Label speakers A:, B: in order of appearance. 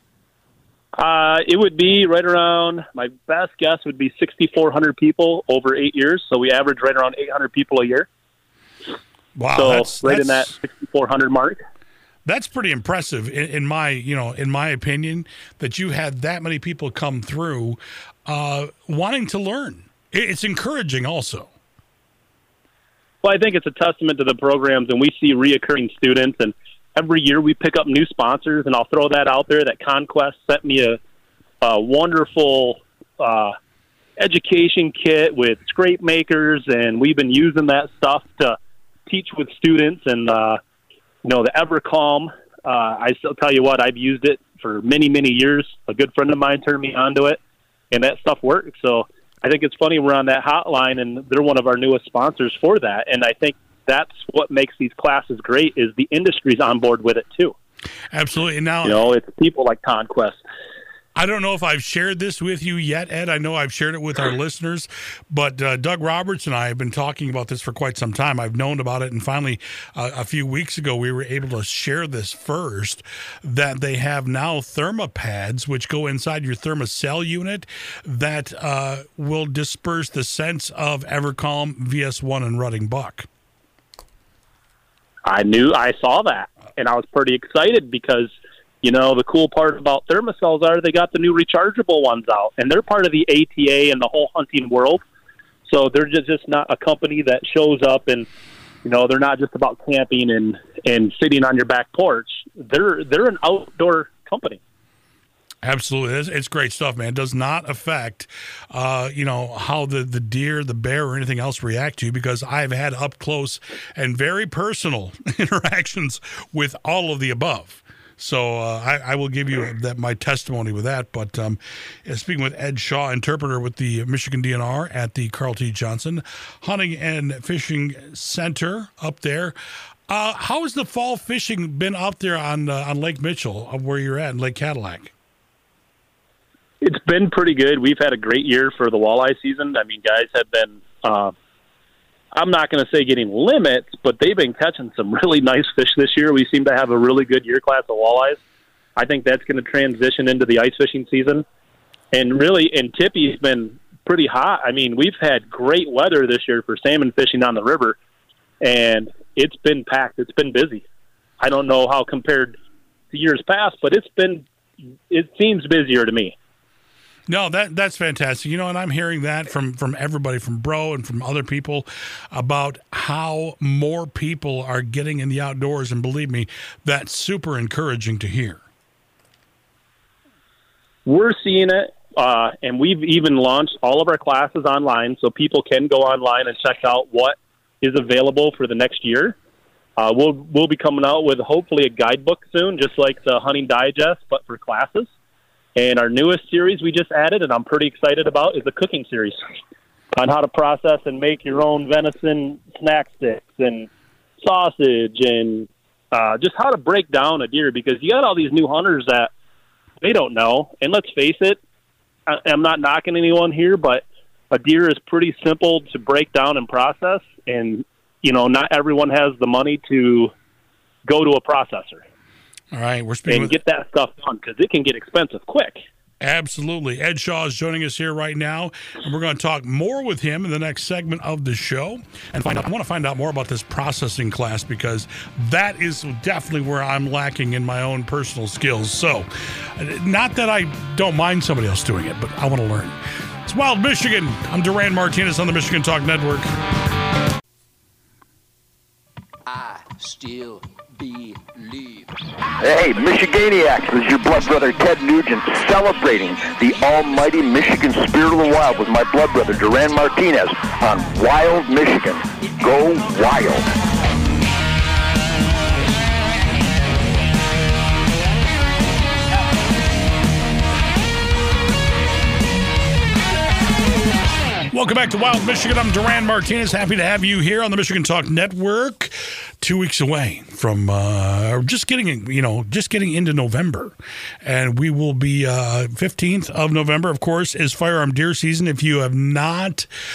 A: Uh, it would be right around. My best guess would be 6,400 people over eight years. So we average right around 800 people a year.
B: Wow,
A: so
B: that's,
A: right in that 6,400 mark.
B: That's pretty impressive in, in my, you know, in my opinion, that you had that many people come through uh, wanting to learn. It, it's encouraging, also.
A: Well, I think it's a testament to the programs, and we see reoccurring students. And every year we pick up new sponsors, and I'll throw that out there. That Conquest sent me a, a wonderful uh, education kit with scrape makers, and we've been using that stuff to teach with students. And uh, know, the Evercalm. Uh, I still tell you what, I've used it for many, many years. A good friend of mine turned me onto it, and that stuff works. So I think it's funny we're on that hotline, and they're one of our newest sponsors for that. And I think that's what makes these classes great is the industry's on board with it too.
B: Absolutely. Now,
A: You know, it's people like Conquest.
B: I don't know if I've shared this with you yet, Ed. I know I've shared it with our listeners, but uh, Doug Roberts and I have been talking about this for quite some time. I've known about it, and finally, uh, a few weeks ago, we were able to share this first that they have now thermopads, which go inside your Thermacell unit that uh, will disperse the scents of Evercalm, VS1, and Rutting Buck.
A: I knew I saw that, and I was pretty excited because you know the cool part about Thermacells are they got the new rechargeable ones out, and they're part of the ATA and the whole hunting world. So they're just just not a company that shows up and you know they're not just about camping and and sitting on your back porch. They're they're an outdoor company.
B: Absolutely, it's, it's great stuff, man. It does not affect, uh, you know, how the the deer, the bear, or anything else react to you because I've had up close and very personal interactions with all of the above. So uh, I, I will give you that my testimony with that. But um, speaking with Ed Shaw, interpreter with the Michigan DNR at the Carl T. Johnson Hunting and Fishing Center up there. Uh, how has the fall fishing been up there on uh, on Lake Mitchell, uh, where you're at, in Lake Cadillac?
A: It's been pretty good. We've had a great year for the walleye season. I mean, guys have been. I'm not going to say getting limits, but they've been catching some really nice fish this year. We seem to have a really good year class of walleyes. I think that's going to transition into the ice fishing season. And really, and Tippy's been pretty hot. I mean, we've had great weather this year for salmon fishing on the river, and it's been packed. It's been busy. I don't know how compared to years past, but it's been. It seems busier to me.
B: No, that that's fantastic. You know, and I'm hearing that from from everybody, from Bro and from other people, about how more people are getting in the outdoors, and believe me, that's super encouraging to hear.
A: We're seeing it, uh, and we've even launched all of our classes online, so people can go online and check out what is available for the next year. Uh, we'll we'll be coming out with hopefully a guidebook soon, just like the Hunting Digest, but for classes. And our newest series we just added, and I'm pretty excited about, is the cooking series on how to process and make your own venison snack sticks and sausage and uh, just how to break down a deer because you got all these new hunters that they don't know. And let's face it, I, I'm not knocking anyone here, but a deer is pretty simple to break down and process. And, you know, not everyone has the money to go to a processor
B: All right, we're speaking
A: and
B: with
A: get that stuff done because it can get expensive quick.
B: absolutely Ed Shaw is joining us here right now, and we're going to talk more with him in the next segment of the show and find out. I want to find out more about this processing class because that is definitely where I'm lacking in my own personal skills. So, not that I don't mind somebody else doing it, but I want to learn. It's Wild Michigan. I'm Duran Martinez on the Michigan Talk Network.
C: I still believe.
D: Hey, Michiganiacs, this is your blood brother Ted Nugent celebrating the almighty Michigan spirit of the wild with my blood brother Duran Martinez on Wild Michigan. Go wild.
B: Welcome back to Wild Michigan. I'm Duran Martinez. Happy to have you here on the Michigan Talk Network. Two weeks away from uh, just getting, you know, just getting into November, and we will be uh, 15th of November. Of course, is firearm deer season. If you have not